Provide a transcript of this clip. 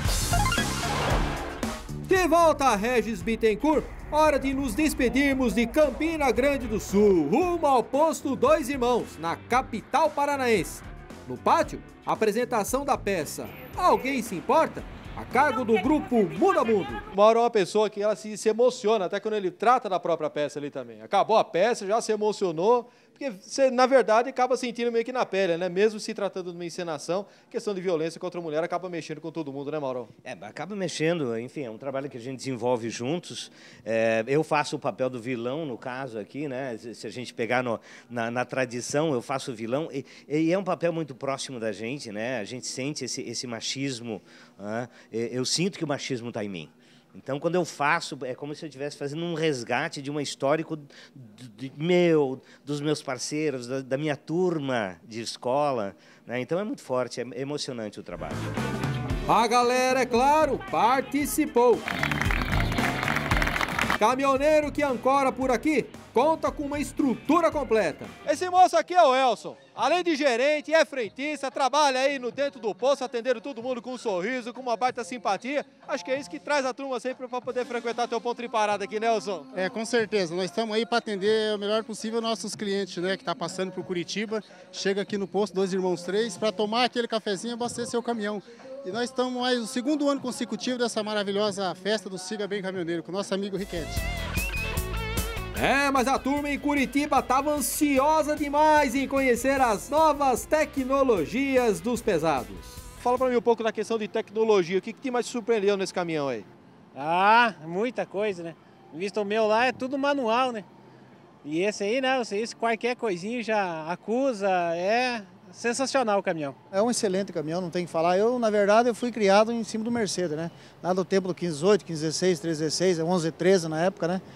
De volta a Regis Bittencourt, hora de nos despedirmos de Campina Grande do Sul, rumo ao posto Dois Irmãos, na capital paranaense. No pátio, apresentação da peça Alguém se importa? A cargo do grupo Muda Mundo. Mauro é uma pessoa que ela se, se emociona, até quando ele trata da própria peça ali também. Acabou a peça, já se emocionou, porque você, na verdade, acaba sentindo meio que na pele, né? Mesmo se tratando de uma encenação, questão de violência contra a mulher acaba mexendo com todo mundo, né, Mauro? É, acaba mexendo, enfim, é um trabalho que a gente desenvolve juntos. É, eu faço o papel do vilão, no caso aqui, né? Se a gente pegar no, na, na, tradição, eu faço o vilão. E, e, é um papel muito próximo da gente, né? A gente sente esse, esse machismo. Né? Eu sinto que o machismo está em mim. Então, quando eu faço, é como se eu estivesse fazendo um resgate de uma histórico meu, dos meus parceiros, da, da minha turma de escola. Né? Então, é muito forte, é emocionante o trabalho. A galera, é claro, participou. Caminhoneiro que ancora por aqui conta com uma estrutura completa. Esse moço aqui é o Elson. Além de gerente, é frentista, trabalha aí no dentro do posto, atendendo todo mundo com um sorriso, com uma baita simpatia. Acho que é isso que traz a turma sempre para poder frequentar teu ponto de parada aqui, Nelson. Né, é, com certeza. Nós estamos aí para atender o melhor possível nossos clientes, né, que está passando por Curitiba, chega aqui no posto Dois Irmãos Três para tomar aquele cafezinho e abastecer seu caminhão. E nós estamos mais no segundo ano consecutivo dessa maravilhosa festa do Siga Bem Caminhoneiro, com o nosso amigo Riquete. É, mas a turma em Curitiba estava ansiosa demais em conhecer as novas tecnologias dos pesados. Fala para mim um pouco da questão de tecnologia. O que, que te mais surpreendeu nesse caminhão aí? Ah, muita coisa, né? Visto o meu lá é tudo manual, né? E esse aí, né? Esse qualquer coisinha já acusa, é sensacional o caminhão. É um excelente caminhão, não tem que falar. Eu, na verdade, eu fui criado em cima do Mercedes, né? Lá do tempo do 1518, 1516, 316, 1113 na época, né?